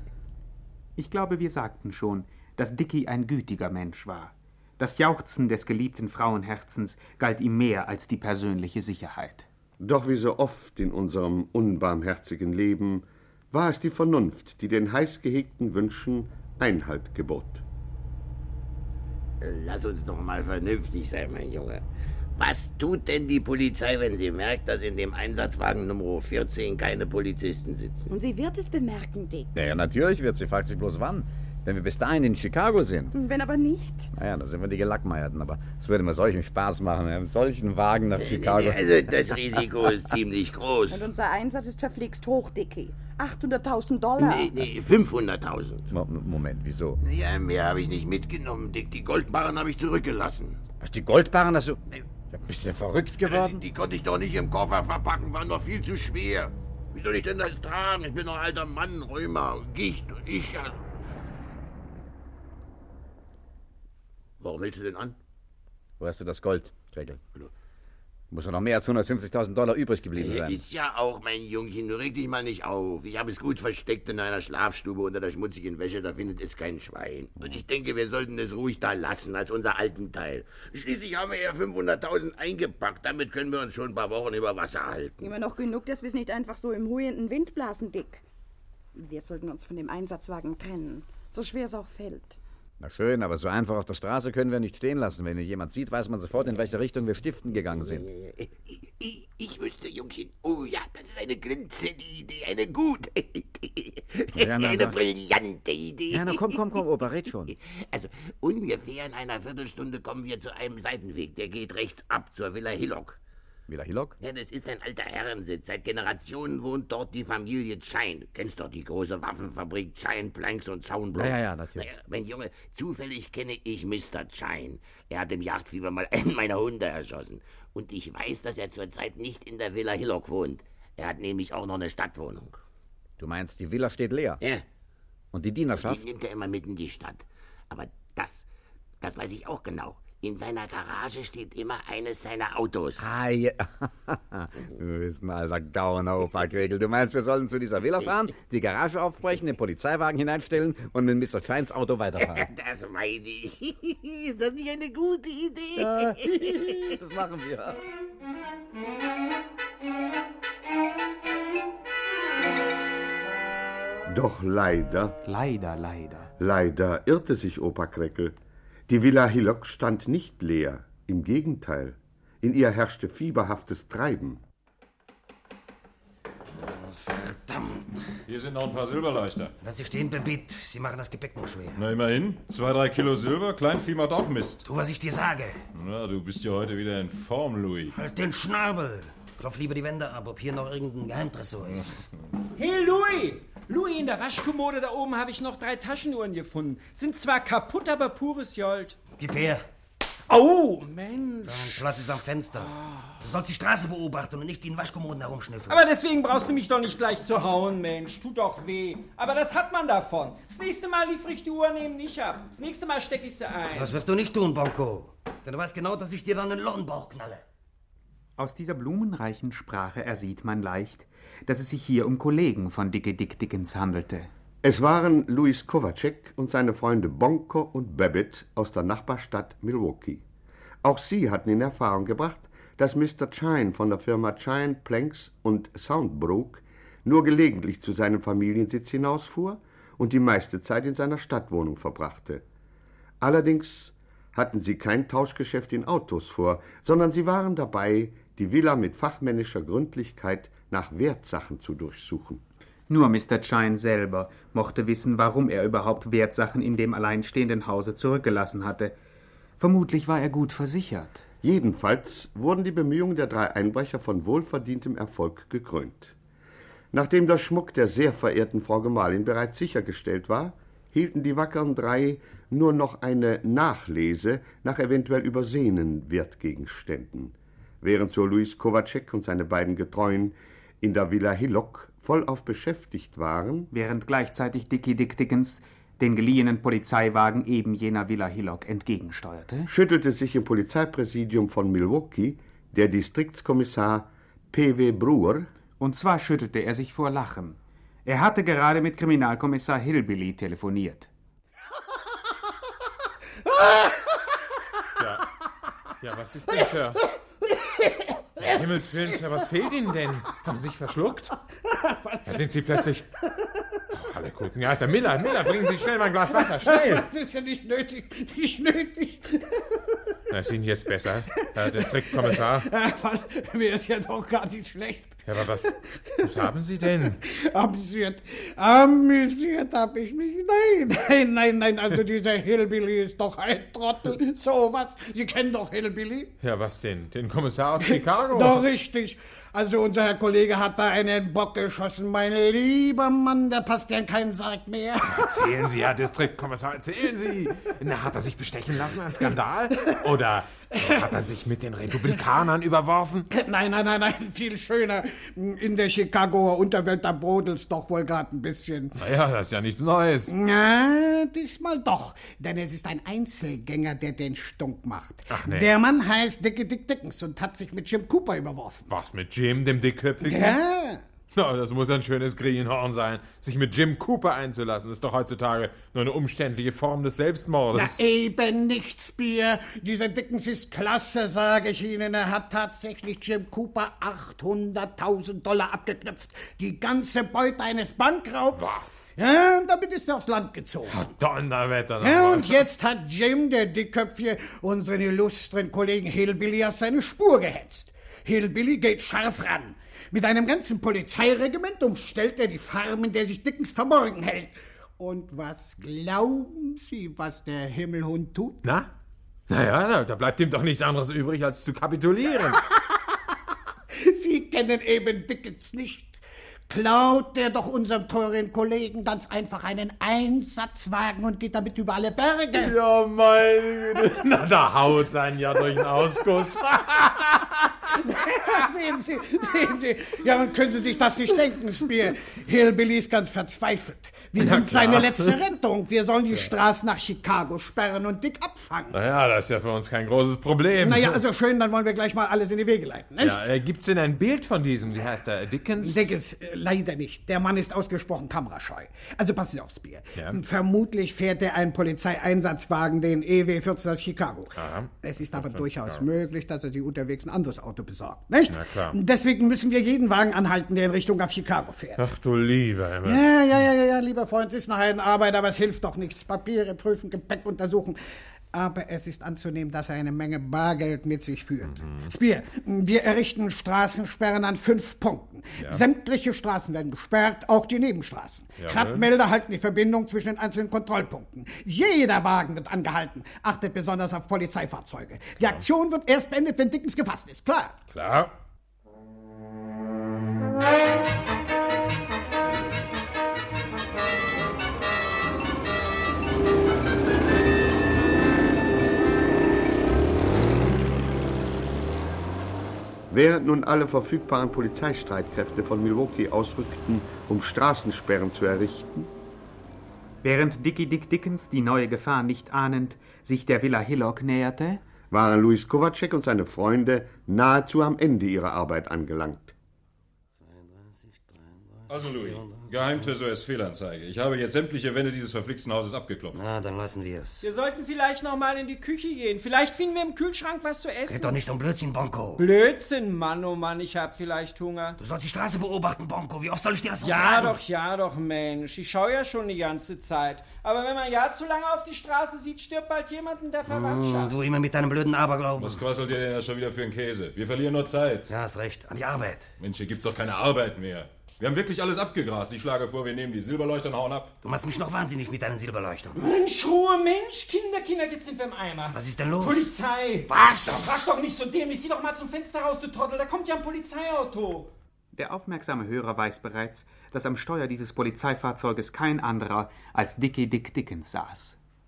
Ich glaube, wir sagten schon, dass Dicky ein gütiger Mensch war. Das Jauchzen des geliebten Frauenherzens galt ihm mehr als die persönliche Sicherheit. Doch wie so oft in unserem unbarmherzigen Leben war es die Vernunft, die den heiß gehegten Wünschen Einhalt gebot. Lass uns doch mal vernünftig sein, mein Junge. Was tut denn die Polizei, wenn sie merkt, dass in dem Einsatzwagen Nummer 14 keine Polizisten sitzen? Und sie wird es bemerken, Dick. Naja, natürlich wird sie. Fragt sich bloß wann. Wenn wir bis dahin in Chicago sind. Wenn aber nicht. Naja, da sind wir die Gelackmeierten. Aber es würde mir solchen Spaß machen. ja, Mit solchen Wagen nach Chicago. Also, das Risiko ist ziemlich groß. Und unser Einsatz ist verflixt hoch, Dicky. 800.000 Dollar. Nee, nee, 500.000. Mo- Moment, wieso? Ja, mehr habe ich nicht mitgenommen, Dick. Die Goldbarren habe ich zurückgelassen. Was, die Goldbarren hast du... Ja, bist du denn verrückt Die, geworden? die konnte ich doch nicht im Koffer verpacken, waren noch viel zu schwer. Wie soll ich denn das tragen? Ich bin doch alter Mann, Römer, Gicht, ich. Also. Warum hältst du denn an? Wo hast du das Gold, Trägel? Muss doch noch mehr als 150.000 Dollar übrig geblieben Ja, sein. Ist ja auch, mein Jungchen, du reg dich mal nicht auf. Ich habe es gut versteckt in einer Schlafstube unter der schmutzigen Wäsche, da findet es kein Schwein. Und ich denke, wir sollten es ruhig da lassen, als unser alten Teil. Schließlich haben wir ja 500.000 eingepackt, damit können wir uns schon ein paar Wochen über Wasser halten. Immer noch genug, dass wir es nicht einfach so im huhenden Wind blasen, Dick. Wir sollten uns von dem Einsatzwagen trennen, so schwer es auch fällt. Na schön, aber so einfach auf der Straße können wir nicht stehen lassen. Wenn ihn jemand sieht, weiß man sofort, in welche Richtung wir stiften gegangen sind. Ich, ich, ich wüsste, Jungchen, oh ja, das ist eine glänzende Idee, eine gute Idee, Ja, na, eine na. brillante Idee. Ja, na komm, komm, komm, Opa, red schon. Also ungefähr in einer Viertelstunde kommen wir zu einem Seitenweg, der geht rechts ab zur Villa Hillock. Wieder Hillock? Ja, das ist ein alter Herrensitz. Seit Generationen wohnt dort die Familie Schein. Du kennst doch die große Waffenfabrik Schein, Planks und Zaunblock. Ja, ja, ja, natürlich. Na mein Junge, zufällig kenne ich Mr. Schein. Er hat im Jagdfieber mal einen meiner Hunde erschossen. Und ich weiß, dass er zurzeit nicht in der Villa Hillock wohnt. Er hat nämlich auch noch eine Stadtwohnung. Du meinst, die Villa steht leer. Ja, Und die die Dienerschaft? nimmt er immer mit in die Stadt. Aber das, das weiß ich auch genau. In seiner Garage steht immer eines seiner Autos. Ah, ja. Du bist ein alter Gauner, Opa Kregel. Du meinst, wir sollen zu dieser Villa fahren, die Garage aufbrechen, den Polizeiwagen hineinstellen und mit Mr. Scheins Auto weiterfahren? Das meine ich. Ist das nicht eine gute Idee? Das machen wir. Doch leider, Leider, leider. leider irrte sich Opa Kreckel. Die Villa Hillock stand nicht leer, im Gegenteil. In ihr herrschte fieberhaftes Treiben. Verdammt. Hier sind noch ein paar Silberleuchter. Lass sie stehen, Bebit. Sie machen das Gepäck nur schwer. Na, immerhin. Zwei, drei Kilo Silber. Kleinvieh macht auch Mist. Tu, was ich dir sage. Na, du bist ja heute wieder in Form, Louis. Halt den Schnabel. Klopf lieber die Wände ab, ob hier noch irgendein Geheimtresor ist. Hey Louis! Louis, in der Waschkommode da oben habe ich noch drei Taschenuhren gefunden. Sind zwar kaputt, aber pures Jold. Gib her. Au, Mensch. Dein Platz ist am Fenster. Du sollst die Straße beobachten und nicht die in Waschkommoden herumschnüffeln. Aber deswegen brauchst du mich doch nicht gleich zu hauen, Mensch. Tut doch weh. Aber das hat man davon. Das nächste Mal liefere ich die Uhr neben nicht ab. Das nächste Mal stecke ich sie ein. Das wirst du nicht tun, Bonko. Denn du weißt genau, dass ich dir dann einen Lottenbauch knalle. Aus dieser blumenreichen Sprache ersieht man leicht, dass es sich hier um Kollegen von Dicke Dick Dickens handelte. Es waren Louis Kowacek und seine Freunde Bonko und Babbitt aus der Nachbarstadt Milwaukee. Auch sie hatten in Erfahrung gebracht, dass Mr. Chine von der Firma Chine, Planks und Soundbrook nur gelegentlich zu seinem Familiensitz hinausfuhr und die meiste Zeit in seiner Stadtwohnung verbrachte. Allerdings hatten sie kein Tauschgeschäft in Autos vor, sondern sie waren dabei, die Villa mit fachmännischer Gründlichkeit nach Wertsachen zu durchsuchen. Nur Mr. Chine selber mochte wissen, warum er überhaupt Wertsachen in dem alleinstehenden Hause zurückgelassen hatte. Vermutlich war er gut versichert. Jedenfalls wurden die Bemühungen der drei Einbrecher von wohlverdientem Erfolg gekrönt. Nachdem der Schmuck der sehr verehrten Frau Gemahlin bereits sichergestellt war, hielten die wackeren drei nur noch eine Nachlese nach eventuell übersehenen Wertgegenständen, während so Luis Kowacek und seine beiden Getreuen in der Villa Hillock vollauf beschäftigt waren, Während gleichzeitig Dicky Dick Dickens den geliehenen Polizeiwagen eben jener Villa Hillock entgegensteuerte. schüttelte sich im Polizeipräsidium von Milwaukee der Distriktskommissar P.W. Brewer Und zwar schüttelte er sich vor Lachen. Er hatte gerade mit Kriminalkommissar Hillbilly telefoniert. Ja, was ist das, Herr? Himmels Willen, Sir, was fehlt Ihnen denn? Haben Sie sich verschluckt? Da sind Sie plötzlich... Oh, alle guten Geister. Miller, Miller, bringen Sie schnell mal ein Glas Wasser, schnell! Das ist ja nicht nötig, nicht nötig. Na, ist Ihnen jetzt besser, Herr Distriktkommissar? Ach, Äh, was? Mir ist ja doch gar nicht schlecht. Ja, aber was, was haben Sie denn? Amüsiert, amüsiert habe ich mich. Nein, nein, nein, nein, also dieser Hillbilly ist doch ein Trottel. So was, Sie kennen doch Hillbilly? Ja, was denn? Den Kommissar aus Chicago? Doch, richtig. Also unser Herr Kollege hat da einen Bock geschossen. Mein lieber Mann, da passt ja kein Sarg mehr. Erzählen Sie, Herr Distriktkommissar, erzählen Sie. Na, hat er sich bestechen lassen, ein Skandal? Oder hat er sich mit den Republikanern überworfen? Nein, nein, nein, nein, viel schöner. In der Chicagoer Unterwelt, da brodelt's doch wohl gerade ein bisschen. Naja, das ist ja nichts Neues. Na, diesmal doch, denn es ist ein Einzelgänger, der den Stunk macht. Ach, nee. Der Mann heißt Dickie Dick Dickens und hat sich mit Jim Cooper überworfen. Was mit Jim, dem Dickköpfigen? Ja, Na, das muss ein schönes Greenhorn sein. Sich mit Jim Cooper einzulassen, ist doch heutzutage nur eine umständliche Form des na Selbstmordes. eben nichts, Bier. Dieser Dickens ist klasse, sage ich Ihnen. Er hat tatsächlich Jim Cooper 800.000 Dollar abgeknöpft. Die ganze Beute eines Bankraubs. Was? Ja, und damit ist er aufs Land gezogen. Donnerwetter. noch Ja, mal. und jetzt hat Jim, der Dickköpfige, unseren illustren Kollegen Hillbilly auf seine Spur gehetzt. Hillbilly geht scharf ran. Mit einem ganzen Polizeiregiment umstellt er die Farm, in der sich Dickens verborgen hält. Und was glauben Sie, was der Himmelhund tut? Na? Naja, da, da bleibt ihm doch nichts anderes übrig, als zu kapitulieren. Sie kennen eben Dickens nicht. Klaut der doch unserem teuren Kollegen ganz einfach einen Einsatzwagen und geht damit über alle Berge. ja, meine Güte. Na, da haut sein ja durch den Ausguss. sehen Sie, sehen Sie. Ja, und können Sie sich das nicht denken, Spear? Hillbilly ist ganz verzweifelt. Wir sind klar. seine letzte Rettung. Wir sollen die Straßen nach Chicago sperren und dick abfangen. Naja, das ist ja für uns kein großes Problem. Naja, also schön, dann wollen wir gleich mal alles in die Wege leiten, nicht? Ja, äh, gibt's denn ein Bild von diesem? Wie heißt er? Dickens? Dickens, äh, leider nicht. Der Mann ist ausgesprochen kamerascheu. Also passen Sie aufs Bier. Ja. Vermutlich fährt er einen Polizeieinsatzwagen, den EW 14 aus Chicago. Es ist aber durchaus möglich, dass er sich unterwegs ein anderes Auto besorgt, nicht? Na klar. Deswegen müssen wir jeden Wagen anhalten, der in Richtung auf Chicago fährt. Ach du lieber Himmel. Ja, ja, ja, ja, ja, lieber Freund, es ist eine Heidenarbeit, aber es hilft doch nichts. Papiere prüfen, Gepäck untersuchen. Aber es ist anzunehmen, dass er eine Menge Bargeld mit sich führt. Speer, wir errichten Straßensperren an fünf Punkten. Sämtliche Straßen werden gesperrt, auch die Nebenstraßen. Jawohl. Krabbmelder halten die Verbindung zwischen den einzelnen Kontrollpunkten. Jeder Wagen wird angehalten. Achtet besonders auf Polizeifahrzeuge. Die Aktion wird erst beendet, wenn Dickens gefasst ist, klar. Klar. Während nun alle verfügbaren Polizeistreitkräfte von Milwaukee ausrückten, um Straßensperren zu errichten, Während Dickie Dick Dickens, die neue Gefahr nicht ahnend, sich der Villa Hillock näherte, waren Louis Kowalczyk und seine Freunde nahezu am Ende ihrer Arbeit angelangt. Also, Louis, Geheimtresor ist Fehlanzeige. Ich habe jetzt sämtliche Wände dieses verflixten Hauses abgeklopft. Na, dann lassen wir's. Wir sollten vielleicht noch mal in die Küche gehen. Vielleicht finden wir im Kühlschrank was zu Red essen. doch nicht so ein Blödsinn, Bonko. Blödsinn, Mann, oh Mann, ich hab vielleicht Hunger. Du sollst die Straße beobachten, Bonko. Wie oft soll ich dir das noch Ja sagen? doch, ja doch, Mensch. Ich schau ja schon die ganze Zeit. Aber wenn man ja zu lange auf die Straße sieht, stirbt bald jemand in der Hm, Verwandtschaft. Du immer mit deinem blöden Aberglauben. Was quasselt ihr denn da schon wieder für einen Käse? Wir verlieren nur Zeit. Ja, hast recht. An die Arbeit. Mensch, hier gibt's doch keine Arbeit mehr. Wir haben wirklich alles abgegrast. Ich schlage vor, wir nehmen die Silberleuchter und hauen ab. Du machst mich noch wahnsinnig mit deinen Silberleuchtern. Mensch, Ruhe, Mensch, Kinder, Kinder, jetzt sind wir im Eimer. Was ist denn los? Polizei! Was? Da frag doch nicht so dämlich, sieh doch mal zum Fenster raus, du Trottel, da kommt ja ein Polizeiauto. Der aufmerksame Hörer weiß bereits, dass am Steuer dieses Polizeifahrzeuges kein anderer als Dickie Dick Dickens saß.